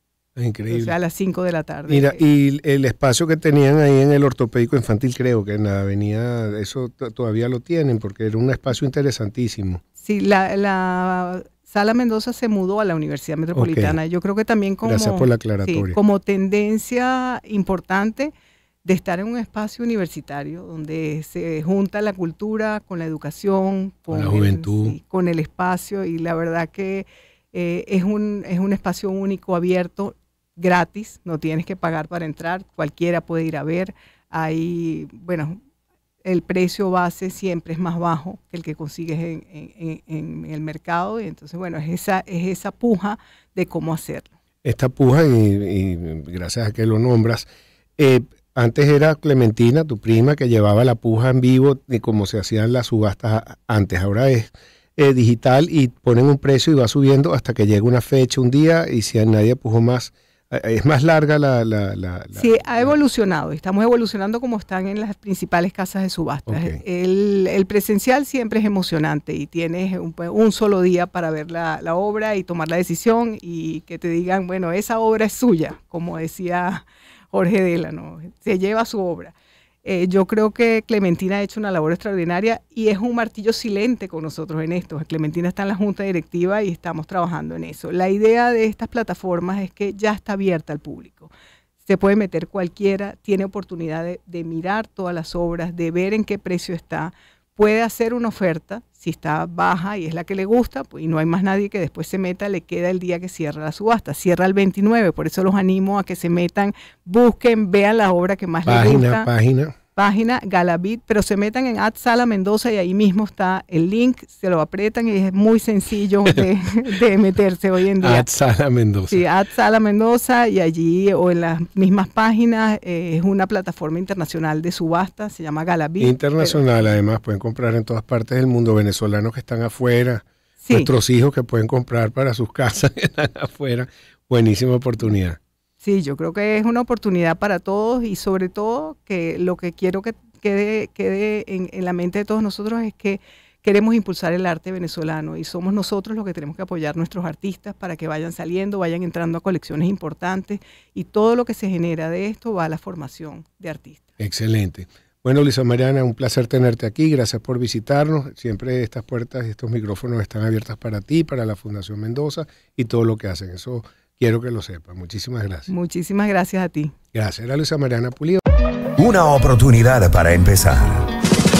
Increíble. O sea, a las 5 de la tarde. Mira, y el espacio que tenían ahí en el ortopédico infantil, creo que en la avenida, eso todavía lo tienen, porque era un espacio interesantísimo. Sí, la, Sala Mendoza se mudó a la Universidad Metropolitana. Yo creo que también como, Gracias por la aclaratoria. como tendencia importante de estar en un espacio universitario donde se junta la cultura con la educación, con, la juventud, el, con el espacio y la verdad que eh, es, un, es un espacio único, abierto, gratis, no tienes que pagar para entrar, cualquiera puede ir a ver. Hay, bueno, el precio base siempre es más bajo que el que consigues en, en, el mercado y entonces, bueno, es esa, es esa puja de cómo hacerlo. Esta puja, y, gracias a que lo nombras, eh, antes era Clementina, tu prima, que llevaba la puja en vivo de cómo se hacían las subastas antes. Ahora es eh, digital y ponen un precio y va subiendo hasta que llega una fecha, un día, y si nadie pujó más, eh, es más larga la, la, sí, ha evolucionado. Estamos evolucionando como están en las principales casas de subastas. El, presencial siempre es emocionante y tienes un, un solo día para ver la, obra y tomar la decisión y que te digan, bueno, esa obra es suya, como decía Jorge Delano, se lleva su obra. Eh, yo creo que Clementina ha hecho una labor extraordinaria y es un martillo silente con nosotros en esto. Clementina está en la junta directiva y estamos trabajando en eso. La idea de estas plataformas es que ya está abierta al público. Se puede meter cualquiera, tiene oportunidad de mirar todas las obras, de ver en qué precio está, puede hacer una oferta, si está baja y es la que le gusta, pues, y no hay más nadie que después se meta, le queda el día que cierra la subasta. Cierra el 29, por eso los animo a que se metan, busquen, vean la obra que más les gusta. Página, página página Galabit, pero se metan en Ad Sala Mendoza y ahí mismo está el link, se lo apretan y es muy sencillo de, meterse hoy en día. Ad Sala Mendoza. Sí, Ad Sala Mendoza y allí o en las mismas páginas eh, es una plataforma internacional de subasta, se llama Galabit. Internacional, además pueden comprar en todas partes del mundo, venezolanos que están afuera, nuestros hijos que pueden comprar para sus casas que están afuera. Buenísima oportunidad. Sí, yo creo que es una oportunidad para todos y sobre todo que lo que quiero que quede, quede en, la mente de todos nosotros es que queremos impulsar el arte venezolano y somos nosotros los que tenemos que apoyar a nuestros artistas para que vayan saliendo, vayan entrando a colecciones importantes y todo lo que se genera de esto va a la formación de artistas. Excelente. Bueno, Luisa Mariana, un placer tenerte aquí. Gracias por visitarnos. Siempre estas puertas y estos micrófonos están abiertas para ti, para la Fundación Mendoza y todo lo que hacen. Eso Quiero que lo sepa. Muchísimas gracias. Muchísimas gracias a ti. Gracias. Era Luisa Mariana Pulido. Una oportunidad para empezar.